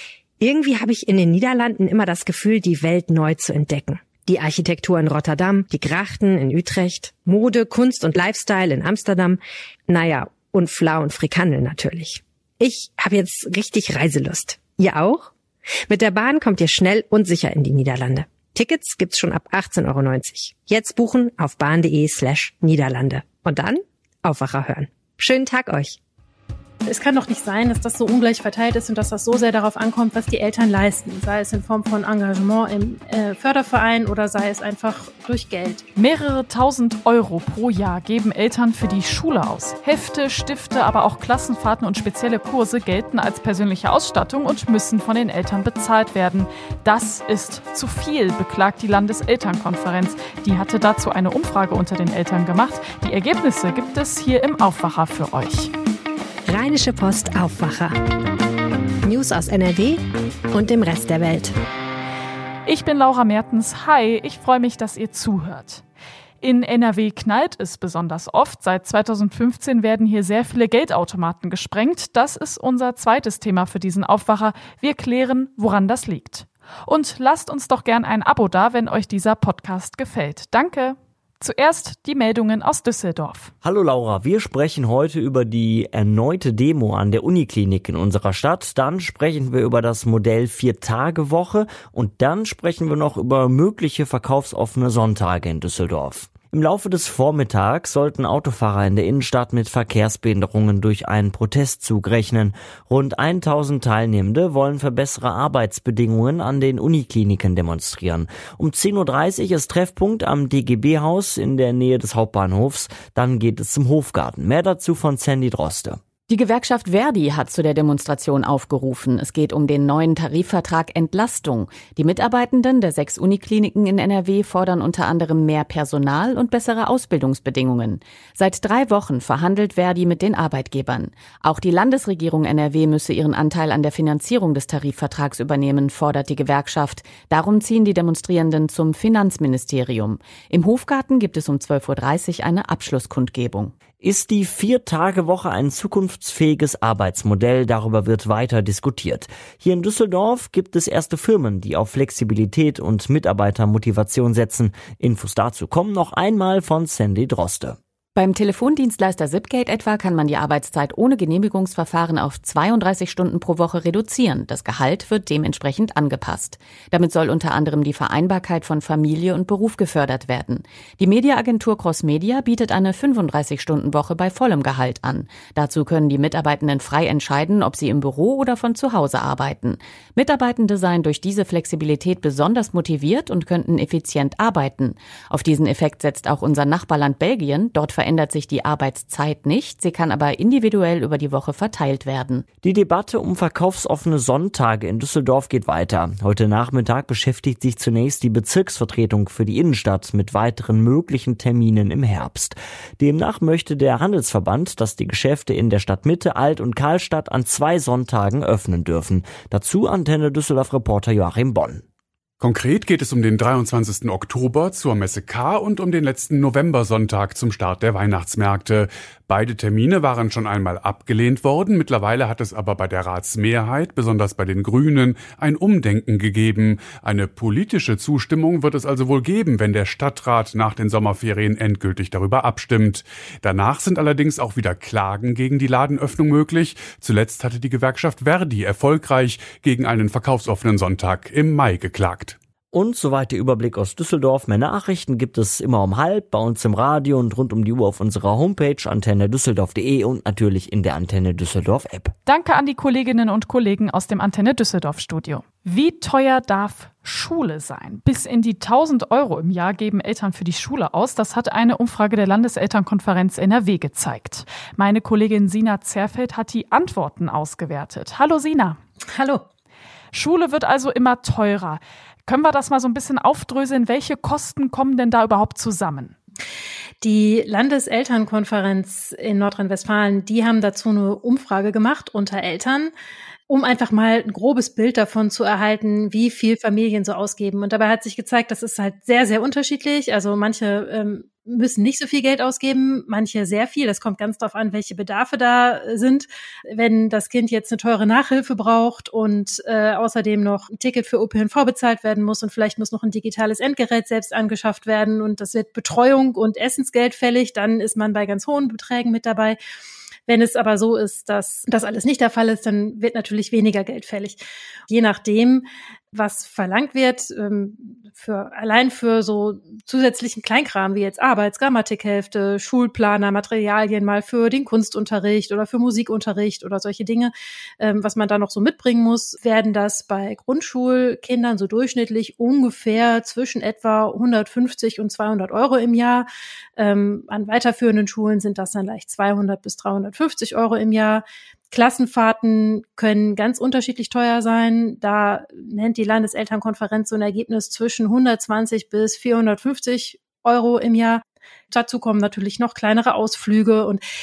irgendwie habe ich in den Niederlanden immer das Gefühl, die Welt neu zu entdecken. Die Architektur in Rotterdam, die Grachten in Utrecht, Mode, Kunst und Lifestyle in Amsterdam, naja, und Flau und Frikandel natürlich. Ich habe jetzt richtig Reiselust. Ihr auch? Mit der Bahn kommt ihr schnell und sicher in die Niederlande. Tickets gibt's schon ab 18,90 Euro. Jetzt buchen auf bahn.de slash Niederlande. Und dann Aufwacher hören. Schönen Tag euch! Es kann doch nicht sein, dass das so ungleich verteilt ist und dass das so sehr darauf ankommt, was die Eltern leisten, sei es in Form von Engagement im äh, Förderverein oder sei es einfach durch Geld. Mehrere tausend Euro pro Jahr geben Eltern für die Schule aus. Hefte, Stifte, aber auch Klassenfahrten und spezielle Kurse gelten als persönliche Ausstattung und müssen von den Eltern bezahlt werden. Das ist zu viel, beklagt die Landeselternkonferenz. Die hatte dazu eine Umfrage unter den Eltern gemacht. Die Ergebnisse gibt es hier im Aufwacher für euch. Rheinische Post Aufwacher. News aus NRW und dem Rest der Welt. Ich bin Laura Mertens. Hi, ich freue mich, dass ihr zuhört. In NRW knallt es besonders oft. Seit 2015 werden hier sehr viele Geldautomaten gesprengt. Das ist unser zweites Thema für diesen Aufwacher. Wir klären, woran das liegt. Und lasst uns doch gern ein Abo da, wenn euch dieser Podcast gefällt. Danke. Zuerst die Meldungen aus Düsseldorf. Hallo Laura, wir sprechen heute über die erneute Demo an der Uniklinik in unserer Stadt. Dann sprechen wir über das Modell Vier-Tage-Woche und dann sprechen wir noch über mögliche verkaufsoffene Sonntage in Düsseldorf. Im Laufe des Vormittags sollten Autofahrer in der Innenstadt mit Verkehrsbehinderungen durch einen Protestzug rechnen. Rund 1000 Teilnehmende wollen für bessere Arbeitsbedingungen an den Unikliniken demonstrieren. Um 10.30 Uhr ist Treffpunkt am DGB-Haus in der Nähe des Hauptbahnhofs. Dann geht es zum Hofgarten. Mehr dazu von Sandy Droste. Die Gewerkschaft Verdi hat zu der Demonstration aufgerufen. Es geht um den neuen Tarifvertrag Entlastung. Die Mitarbeitenden der sechs Unikliniken in NRW fordern unter anderem mehr Personal und bessere Ausbildungsbedingungen. Seit drei Wochen verhandelt Verdi mit den Arbeitgebern. Auch die Landesregierung NRW müsse ihren Anteil an der Finanzierung des Tarifvertrags übernehmen, fordert die Gewerkschaft. Darum ziehen die Demonstrierenden zum Finanzministerium. Im Hofgarten gibt es um 12.30 Uhr eine Abschlusskundgebung. Ist die Vier-Tage-Woche ein zukunftsfähiges Arbeitsmodell? Darüber wird weiter diskutiert. Hier in Düsseldorf gibt es erste Firmen, die auf Flexibilität und Mitarbeitermotivation setzen. Infos dazu kommen noch einmal von Sandy Droste. Beim Telefondienstleister Zipgate etwa kann man die Arbeitszeit ohne Genehmigungsverfahren auf 32 Stunden pro Woche reduzieren. Das Gehalt wird dementsprechend angepasst. Damit soll unter anderem die Vereinbarkeit von Familie und Beruf gefördert werden. Die Mediaagentur Crossmedia bietet eine 35-Stunden-Woche bei vollem Gehalt an. Dazu können die Mitarbeitenden frei entscheiden, ob sie im Büro oder von zu Hause arbeiten. Mitarbeitende seien durch diese Flexibilität besonders motiviert und könnten effizient arbeiten. Auf diesen Effekt setzt auch unser Nachbarland Belgien. Dort verändert sich die Arbeitszeit nicht, sie kann aber individuell über die Woche verteilt werden. Die Debatte um verkaufsoffene Sonntage in Düsseldorf geht weiter. Heute Nachmittag beschäftigt sich zunächst die Bezirksvertretung für die Innenstadt mit weiteren möglichen Terminen im Herbst. Demnach möchte der Handelsverband, dass die Geschäfte in der Stadtmitte, Alt- und Karlstadt an zwei Sonntagen öffnen dürfen. Dazu Antenne Düsseldorf Reporter Joachim Bonn. Konkret geht es um den 23. Oktober zur Messe K und um den letzten Novembersonntag zum Start der Weihnachtsmärkte. Beide Termine waren schon einmal abgelehnt worden. Mittlerweile hat es aber bei der Ratsmehrheit, besonders bei den Grünen, ein Umdenken gegeben. Eine politische Zustimmung wird es also wohl geben, wenn der Stadtrat nach den Sommerferien endgültig darüber abstimmt. Danach sind allerdings auch wieder Klagen gegen die Ladenöffnung möglich. Zuletzt hatte die Gewerkschaft Verdi erfolgreich gegen einen verkaufsoffenen Sonntag im Mai geklagt. Und soweit der Überblick aus Düsseldorf. Mehr Nachrichten gibt es immer um halb bei uns im Radio und rund um die Uhr auf unserer Homepage antennedüsseldorf.de und natürlich in der Antenne Düsseldorf App. Danke an die Kolleginnen und Kollegen aus dem Antenne Düsseldorf Studio. Wie teuer darf Schule sein? Bis in die 1000 Euro im Jahr geben Eltern für die Schule aus. Das hat eine Umfrage der Landeselternkonferenz NRW gezeigt. Meine Kollegin Sina Zerfeld hat die Antworten ausgewertet. Hallo Sina. Hallo. Schule wird also immer teurer. Können wir das mal so ein bisschen aufdröseln? Welche Kosten kommen denn da überhaupt zusammen? Die Landeselternkonferenz in Nordrhein-Westfalen, die haben dazu eine Umfrage gemacht unter Eltern, um einfach mal ein grobes Bild davon zu erhalten, wie viel Familien so ausgeben. Und dabei hat sich gezeigt, das ist halt sehr, sehr unterschiedlich. Also manche ähm, müssen nicht so viel Geld ausgeben, manche sehr viel. Das kommt ganz darauf an, welche Bedarfe da sind. Wenn das Kind jetzt eine teure Nachhilfe braucht und äh, außerdem noch ein Ticket für ÖPNV bezahlt werden muss und vielleicht muss noch ein digitales Endgerät selbst angeschafft werden und das wird Betreuung und Essensgeld fällig, dann ist man bei ganz hohen Beträgen mit dabei. Wenn es aber so ist, dass das alles nicht der Fall ist, dann wird natürlich weniger Geld fällig. Je nachdem, was verlangt wird, ähm, für, allein für so zusätzlichen Kleinkram wie jetzt Arbeitsgrammatikhälfte, Schulplaner, Materialien mal für den Kunstunterricht oder für Musikunterricht oder solche Dinge, ähm, was man da noch so mitbringen muss, werden das bei Grundschulkindern so durchschnittlich ungefähr zwischen etwa 150 und 200 Euro im Jahr. Ähm, an weiterführenden Schulen sind das dann leicht 200 bis 350 Euro im Jahr. Klassenfahrten können ganz unterschiedlich teuer sein. Da nennt die Landeselternkonferenz so ein Ergebnis zwischen 120 bis 450 Euro im Jahr. Dazu kommen natürlich noch kleinere Ausflüge und